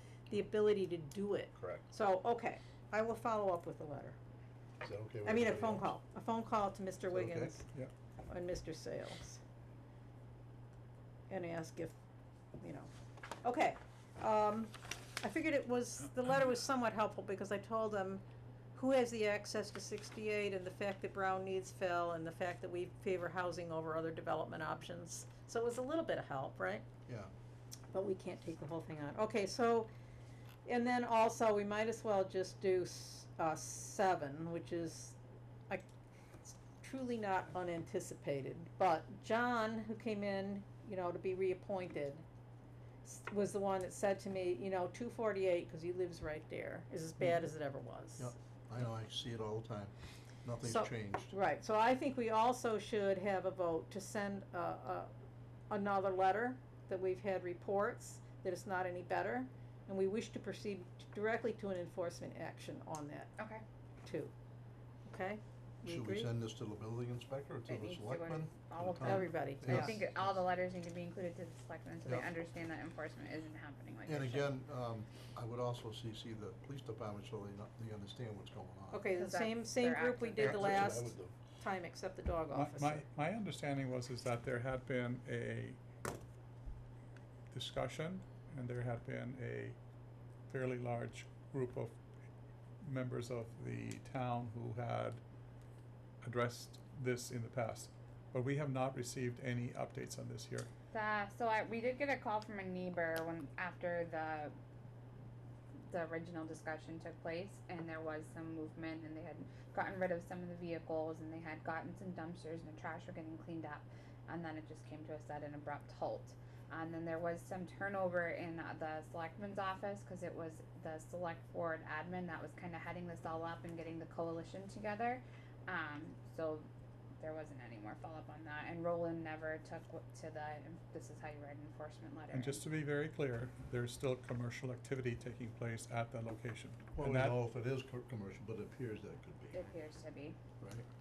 the ability to do it. Correct. So, okay, I will follow up with a letter. Is that okay with I mean, a everybody phone else? call, a phone call to Is Mr. that okay? Wiggins Yeah, and Mr. Sales. And ask if, you know, okay, um, I figured it was, the letter was somewhat helpful because I told them who has the access to sixty-eight and the fact that Brown needs fill and the fact that we favor housing over other development options. So it was a little bit of help, right? yeah. But we can't take the whole thing on. Okay, so, and then also, we might as well just do, s- uh, seven, which is, I, it's truly not unanticipated. But John, who came in, you know, to be reappointed, s- was the one that said to me, you know, two forty-eight, cause he lives right there, is as bad as it ever was. Yep. I know, I see it all the time. Nothing's So- changed. Right, so I think we also should have a vote to send a, a, another letter that we've had reports that it's not any better. And we wish to proceed directly to an enforcement action on that Okay. too. Okay? We Should we agree? send this to the building inspector or It to the needs to go selectmen? to all the of town? Everybody, I yes. think all the letters need to be included to the selectmen so they Yeah. understand that enforcement isn't happening like And it should. again, um, I would also CC the police department so they, not- they understand what's going on. Okay, the Because that's same, same their group we active- did the That's what I last would do. time, except the dog My- officer. My, my understanding was is that there had been a discussion and there had been a fairly large group of members of the town who had addressed this in the past. But we have not received any updates on this here. Uh, so I, we did get a call from a neighbor when, after the, the original discussion took place and there was some movement and they had gotten rid of some of the vehicles and they had gotten some dumpsters and the trash were getting cleaned up. And then it just came to us at an abrupt halt. And then there was some turnover in uh, the selectman's office because it was the select board admin that was kind of heading this all up and getting the coalition together. Um, so there wasn't any more follow-up on that, and Roland never took w- to the, this is how you write an enforcement letter. And just to be very clear, there's still commercial activity taking place at that location. Well, we And that- know if it is co- commercial, but it appears that it could It be, appears to be, right?